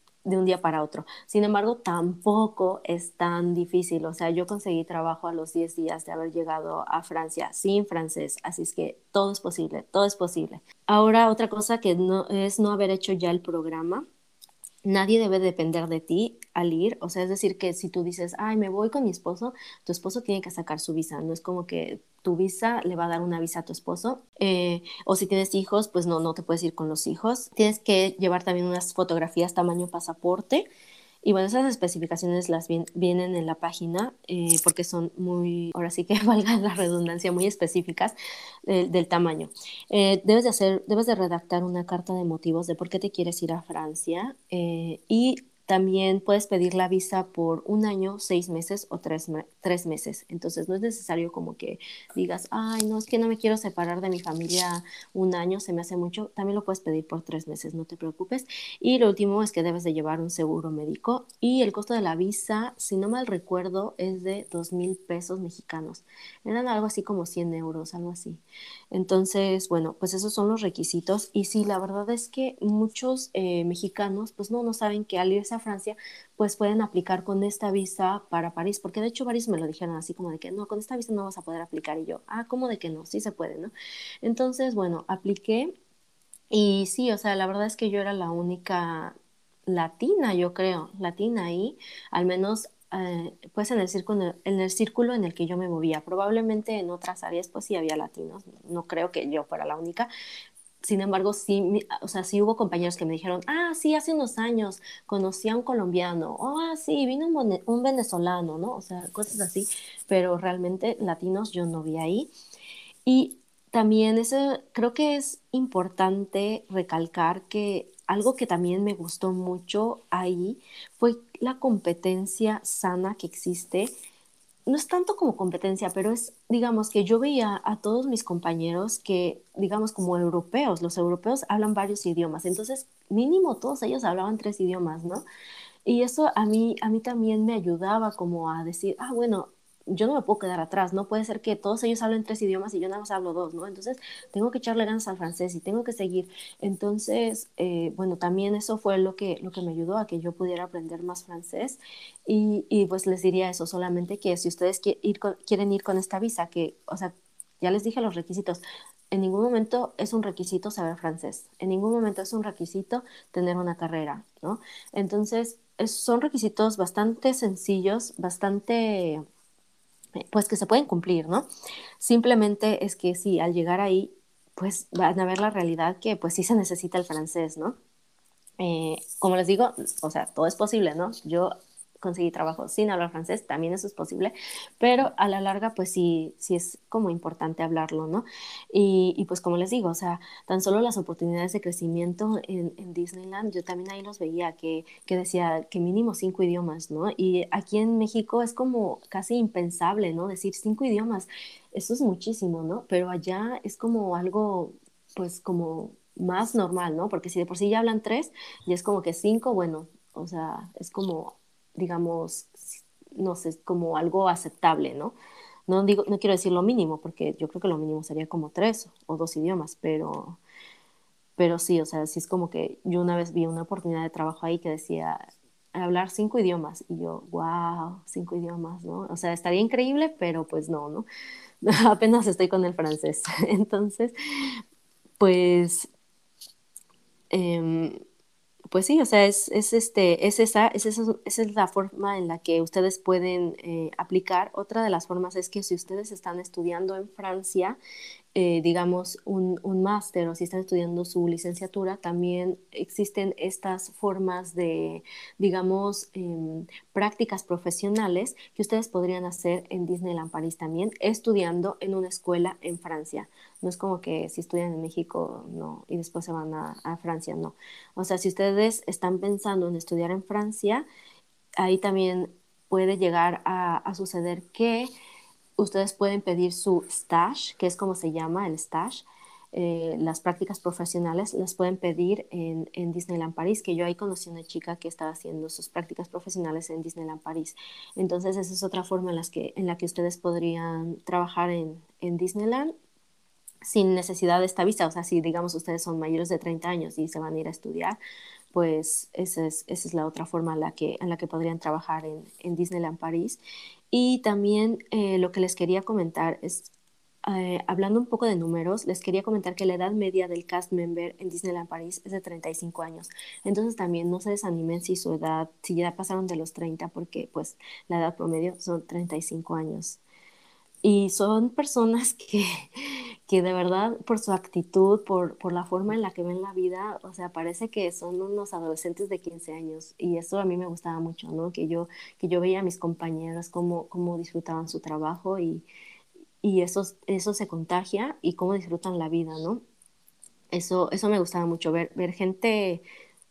de un día para otro. Sin embargo, tampoco es tan difícil. O sea, yo conseguí trabajo a los 10 días de haber llegado a Francia sin francés, así es que todo es posible, todo es posible. Ahora, otra cosa que no, es no haber hecho ya el programa nadie debe depender de ti al ir, o sea, es decir, que si tú dices, ay, me voy con mi esposo, tu esposo tiene que sacar su visa, no es como que tu visa le va a dar una visa a tu esposo. Eh, o si tienes hijos, pues no, no te puedes ir con los hijos. Tienes que llevar también unas fotografías tamaño pasaporte. Y bueno, esas especificaciones las vienen en la página eh, porque son muy, ahora sí que valga la redundancia, muy específicas del tamaño. Eh, debes, de hacer, debes de redactar una carta de motivos de por qué te quieres ir a Francia y también puedes pedir la visa por un año, seis meses o tres, tres, meses. Entonces no es necesario como que digas, ay, no, es que no me quiero separar de mi familia un año, se me hace mucho. También lo puedes pedir por tres meses, no te preocupes. Y lo último es que debes de llevar un seguro médico. Y el costo de la visa, si no mal recuerdo, es de dos mil pesos mexicanos. Eran algo así como 100 euros, algo así. Entonces, bueno, pues esos son los requisitos. Y sí, la verdad es que muchos eh, mexicanos, pues no, no saben que al irse a Francia, pues pueden aplicar con esta visa para París, porque de hecho París me lo dijeron así como de que no, con esta visa no vas a poder aplicar. Y yo, ah, ¿cómo de que no? Sí se puede, ¿no? Entonces, bueno, apliqué. Y sí, o sea, la verdad es que yo era la única latina, yo creo, latina ahí, al menos eh, pues en el, círculo, en el círculo en el que yo me movía. Probablemente en otras áreas pues sí había latinos, no creo que yo fuera la única. Sin embargo, sí, o sea, sí hubo compañeros que me dijeron, ah, sí, hace unos años conocí a un colombiano, ah, sí, vino un, un venezolano, ¿no? O sea, cosas así, pero realmente latinos yo no vi ahí. Y también eso, creo que es importante recalcar que algo que también me gustó mucho ahí fue la competencia sana que existe. No es tanto como competencia, pero es, digamos, que yo veía a todos mis compañeros que, digamos, como europeos, los europeos hablan varios idiomas, entonces mínimo todos ellos hablaban tres idiomas, ¿no? Y eso a mí, a mí también me ayudaba como a decir, ah, bueno, yo no me puedo quedar atrás, no puede ser que todos ellos hablen tres idiomas y yo nada más hablo dos, ¿no? Entonces tengo que echarle ganas al francés y tengo que seguir. Entonces, eh, bueno, también eso fue lo que, lo que me ayudó a que yo pudiera aprender más francés y, y pues les diría eso, solamente que si ustedes quieren ir con esta visa, que, o sea, ya les dije los requisitos, en ningún momento es un requisito saber francés, en ningún momento es un requisito tener una carrera, ¿no? Entonces, son requisitos bastante sencillos, bastante pues que se pueden cumplir, ¿no? Simplemente es que sí, al llegar ahí, pues van a ver la realidad que pues sí se necesita el francés, ¿no? Eh, como les digo, o sea, todo es posible, ¿no? Yo conseguí trabajo sin hablar francés, también eso es posible, pero a la larga pues sí, sí es como importante hablarlo, ¿no? Y, y pues como les digo, o sea, tan solo las oportunidades de crecimiento en, en Disneyland, yo también ahí los veía que, que, decía que mínimo cinco idiomas, ¿no? Y aquí en México es como casi impensable, ¿no? Decir cinco idiomas, eso es muchísimo, ¿no? Pero allá es como algo, pues como más normal, ¿no? Porque si de por sí ya hablan tres, y es como que cinco, bueno, o sea, es como digamos, no sé, como algo aceptable, ¿no? No, digo, no quiero decir lo mínimo, porque yo creo que lo mínimo sería como tres o dos idiomas, pero, pero sí, o sea, sí es como que yo una vez vi una oportunidad de trabajo ahí que decía hablar cinco idiomas y yo, wow, cinco idiomas, ¿no? O sea, estaría increíble, pero pues no, ¿no? Apenas estoy con el francés. Entonces, pues... Eh, pues sí, o sea, es, es, este, es, esa, es esa, esa, es la forma en la que ustedes pueden eh, aplicar. Otra de las formas es que si ustedes están estudiando en Francia, eh, digamos, un, un máster o si están estudiando su licenciatura, también existen estas formas de, digamos, em, prácticas profesionales que ustedes podrían hacer en Disneyland París también, estudiando en una escuela en Francia. No es como que si estudian en México, no, y después se van a, a Francia, no. O sea, si ustedes están pensando en estudiar en Francia, ahí también puede llegar a, a suceder que ustedes pueden pedir su stage, que es como se llama el stage. Eh, las prácticas profesionales las pueden pedir en, Disneyland París, que yo ahí conocí una chica que estaba haciendo sus prácticas profesionales en Disneyland París. Entonces, esa es otra forma en, las que, en la que ustedes podrían trabajar en, en Disneyland sin necesidad de esta visa. O sea, si digamos ustedes son mayores de 30 años y se van a ir a estudiar, pues esa es, esa es la otra forma en la que, en la que podrían trabajar en, en Disneyland París. Y también eh, lo que les quería comentar es, eh, hablando un poco de números, les quería comentar que la edad media del cast member en Disneyland París es de 35 años. Entonces también no se desanimen si su edad, si ya pasaron de los 30, porque pues la edad promedio son 35 años. Y son personas que, que de verdad, por su actitud, por, por la forma en la que ven la vida, o sea, parece que son unos adolescentes de 15 años. Y eso a mí me gustaba mucho, ¿no? Que yo, que yo veía a mis compañeros cómo, cómo disfrutaban su trabajo y, y eso, eso se contagia y cómo disfrutan la vida, ¿no? Eso, eso me gustaba mucho, ver, ver gente